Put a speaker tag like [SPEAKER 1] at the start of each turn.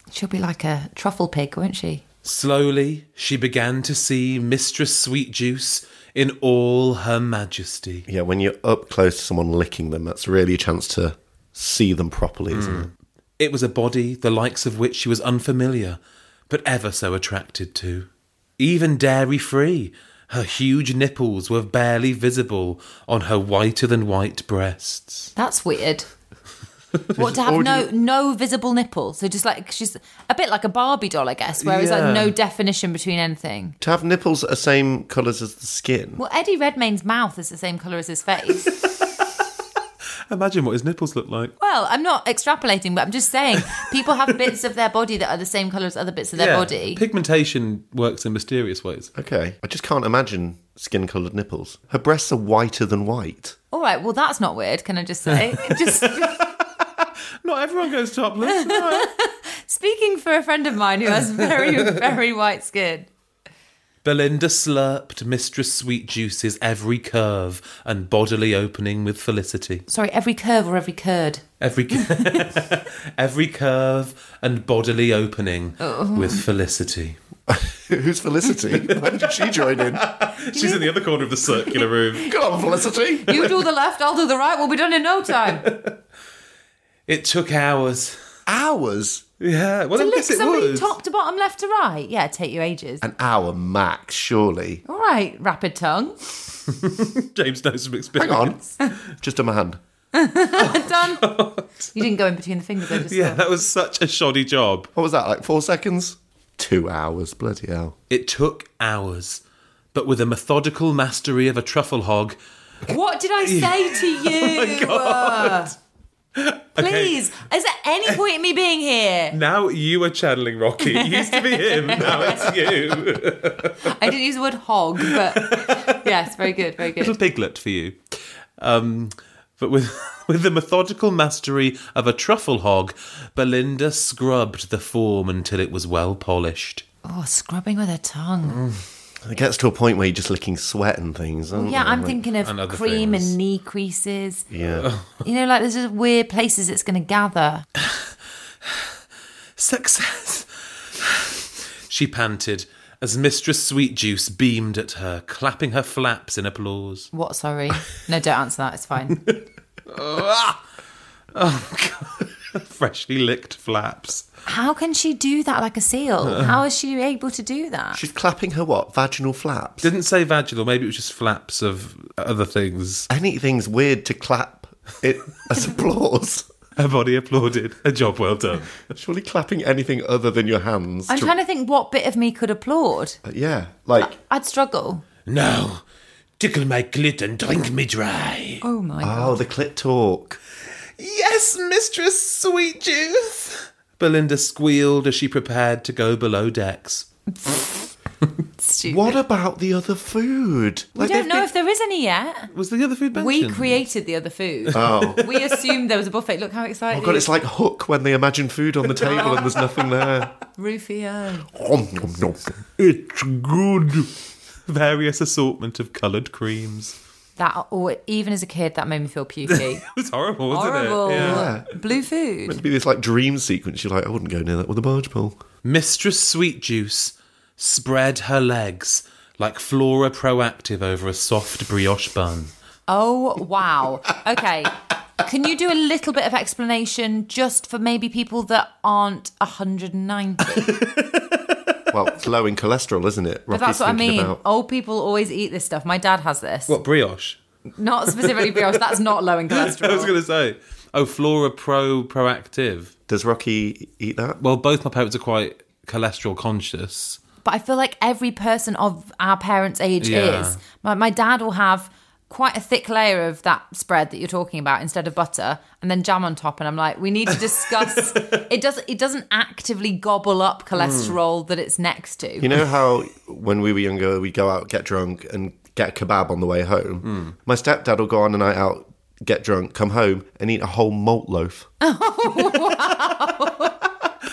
[SPEAKER 1] She'll be like a truffle pig, won't she?
[SPEAKER 2] Slowly, she began to see Mistress Sweet Juice in all her majesty.
[SPEAKER 3] Yeah, when you're up close to someone licking them, that's really a chance to see them properly, isn't it?
[SPEAKER 2] It was a body the likes of which she was unfamiliar, but ever so attracted to. Even dairy free, her huge nipples were barely visible on her whiter than white breasts.
[SPEAKER 1] That's weird. What to have no no visible nipple? So just like she's a bit like a Barbie doll, I guess, where it's
[SPEAKER 2] Yeah.
[SPEAKER 1] like no definition between anything.
[SPEAKER 3] To have nipples that are same colours as the skin.
[SPEAKER 1] Well, Eddie Redmayne's mouth is the same colour as his face.
[SPEAKER 2] Imagine what his nipples look like.
[SPEAKER 1] well, I'm not extrapolating, but I'm just saying people have bits of their body that are the same colour as other bits of their
[SPEAKER 2] Yeah,
[SPEAKER 1] body.
[SPEAKER 2] Pigmentation works in mysterious ways.
[SPEAKER 3] Okay. I just can't imagine skin coloured nipples. Her breasts are whiter than white.
[SPEAKER 1] All right, well that's not weird. Can I just say? just
[SPEAKER 2] Not everyone goes topless. no.
[SPEAKER 1] Speaking for a friend of mine who has very, very white skin.
[SPEAKER 2] Belinda slurped Mistress Sweet Juice's every curve and bodily opening with felicity.
[SPEAKER 1] Sorry, every curve or every curd.
[SPEAKER 2] Every every curve and bodily opening
[SPEAKER 1] Oh.
[SPEAKER 2] with felicity.
[SPEAKER 3] Who's Felicity? when did she join in?
[SPEAKER 2] She's in the other corner of the circular room.
[SPEAKER 3] Come on, Felicity.
[SPEAKER 1] You do the left, I'll do the right. We'll be done in no time.
[SPEAKER 2] It took hours.
[SPEAKER 3] Hours.
[SPEAKER 2] Yeah, well,
[SPEAKER 1] To
[SPEAKER 2] I
[SPEAKER 1] lick
[SPEAKER 2] guess it
[SPEAKER 1] somebody
[SPEAKER 2] was.
[SPEAKER 1] top to bottom, left to right. Yeah, take you ages.
[SPEAKER 3] An hour max, surely.
[SPEAKER 1] All right, rapid tongue.
[SPEAKER 2] James knows from experience.
[SPEAKER 3] Hang on. just on my hand.
[SPEAKER 1] Done. You didn't go in between the fingers. I just
[SPEAKER 2] Yeah,
[SPEAKER 1] yeah.
[SPEAKER 2] that was such a shoddy job.
[SPEAKER 3] What was that, like four seconds? Two hours, bloody hell.
[SPEAKER 2] It took hours, but with a methodical mastery of a truffle hog,
[SPEAKER 1] What did I say to
[SPEAKER 2] Oh
[SPEAKER 1] you? Please, is there any point in me being here?
[SPEAKER 2] Now you are channeling Rocky. It used to be him, now it's you.
[SPEAKER 1] I didn't use the word hog, but yes, very good, very
[SPEAKER 2] Little
[SPEAKER 1] good.
[SPEAKER 2] piglet for you. Um, but with with the methodical mastery of a truffle hog, Belinda scrubbed the form until it was well polished.
[SPEAKER 1] Oh, scrubbing with a tongue.
[SPEAKER 3] Mm. It gets to a point where you're just licking sweat and things. aren't
[SPEAKER 1] Yeah,
[SPEAKER 3] you?
[SPEAKER 1] I'm
[SPEAKER 3] Like-
[SPEAKER 1] thinking of
[SPEAKER 2] and other
[SPEAKER 1] cream
[SPEAKER 2] things.
[SPEAKER 1] and knee creases.
[SPEAKER 3] Yeah.
[SPEAKER 1] You know, like there's just weird places it's going to gather.
[SPEAKER 2] Success! she panted as Mistress Sweet Juice beamed at her, clapping her flaps in applause.
[SPEAKER 1] What? Sorry, no, don't answer that. It's fine.
[SPEAKER 2] Freshly licked flaps.
[SPEAKER 1] How can she do that like a seal? How is she able to do that?
[SPEAKER 3] She's clapping her what? Vaginal flaps.
[SPEAKER 2] Didn't say vaginal, maybe it was just flaps of other things.
[SPEAKER 3] Anything's weird to clap it as applause.
[SPEAKER 2] Her body applauded. A job well done.
[SPEAKER 3] Surely clapping anything other than your hands.
[SPEAKER 1] I'm
[SPEAKER 3] to-
[SPEAKER 1] trying to think what bit of me could applaud.
[SPEAKER 3] yeah, like
[SPEAKER 1] I'd struggle.
[SPEAKER 2] Now, tickle my clit and drink me dry.
[SPEAKER 1] Oh my god.
[SPEAKER 3] oh, the clit talk.
[SPEAKER 2] Yes, Mistress Sweet Juice. Belinda squealed as she prepared to go below decks.
[SPEAKER 1] Stupid.
[SPEAKER 3] What about the other food?
[SPEAKER 1] We
[SPEAKER 3] Like
[SPEAKER 1] don't
[SPEAKER 3] they've
[SPEAKER 1] know
[SPEAKER 3] been-
[SPEAKER 1] if there is any yet.
[SPEAKER 2] Was the other food
[SPEAKER 1] We
[SPEAKER 2] mentioned?
[SPEAKER 1] created the other food. We assumed there was a buffet. Look how excited.
[SPEAKER 3] Oh god, it's like Hook when they imagine food
[SPEAKER 1] Oh.
[SPEAKER 3] on the table and there's nothing there.
[SPEAKER 1] Rufio.
[SPEAKER 3] Om, nom, nom.
[SPEAKER 2] It's good. Various assortment of coloured creams.
[SPEAKER 1] That or even as a kid, that made me feel puky.
[SPEAKER 2] It was horrible, wasn't
[SPEAKER 1] Horrible.
[SPEAKER 2] it? Yeah.
[SPEAKER 1] Blue food.
[SPEAKER 3] It'd be this like dream sequence. You're like, I wouldn't go near that with a barge pole.
[SPEAKER 2] Mistress Sweet Juice spread her legs like Flora Proactive over a soft brioche bun.
[SPEAKER 1] Oh wow. Okay. Can you do a little bit of explanation just for maybe people that aren't 190?
[SPEAKER 3] Well, it's low in cholesterol, isn't it?
[SPEAKER 1] But that's what I mean. Oh. Old people always eat this stuff. My dad has this.
[SPEAKER 2] What brioche?
[SPEAKER 1] Not specifically brioche. That's not low in cholesterol.
[SPEAKER 2] I was going to say. Oh, Flora Pro Proactive.
[SPEAKER 3] Does Rocky eat that?
[SPEAKER 2] Well, both my parents are quite cholesterol conscious.
[SPEAKER 1] but I feel like every person of our parents' age
[SPEAKER 2] Yeah.
[SPEAKER 1] is. My, my dad will have quite a thick layer of that spread that you're talking about instead of butter, and then jam on top. And I'm like, we need to discuss. it does. It doesn't actively gobble up cholesterol that it's next to.
[SPEAKER 3] You know how when we were younger, we'd go out, get drunk, and get a kebab on the way home?
[SPEAKER 1] Hmm.
[SPEAKER 3] My stepdad will go on a night out, get drunk, come home, and eat a whole malt loaf.
[SPEAKER 1] Uh.
[SPEAKER 3] Oh,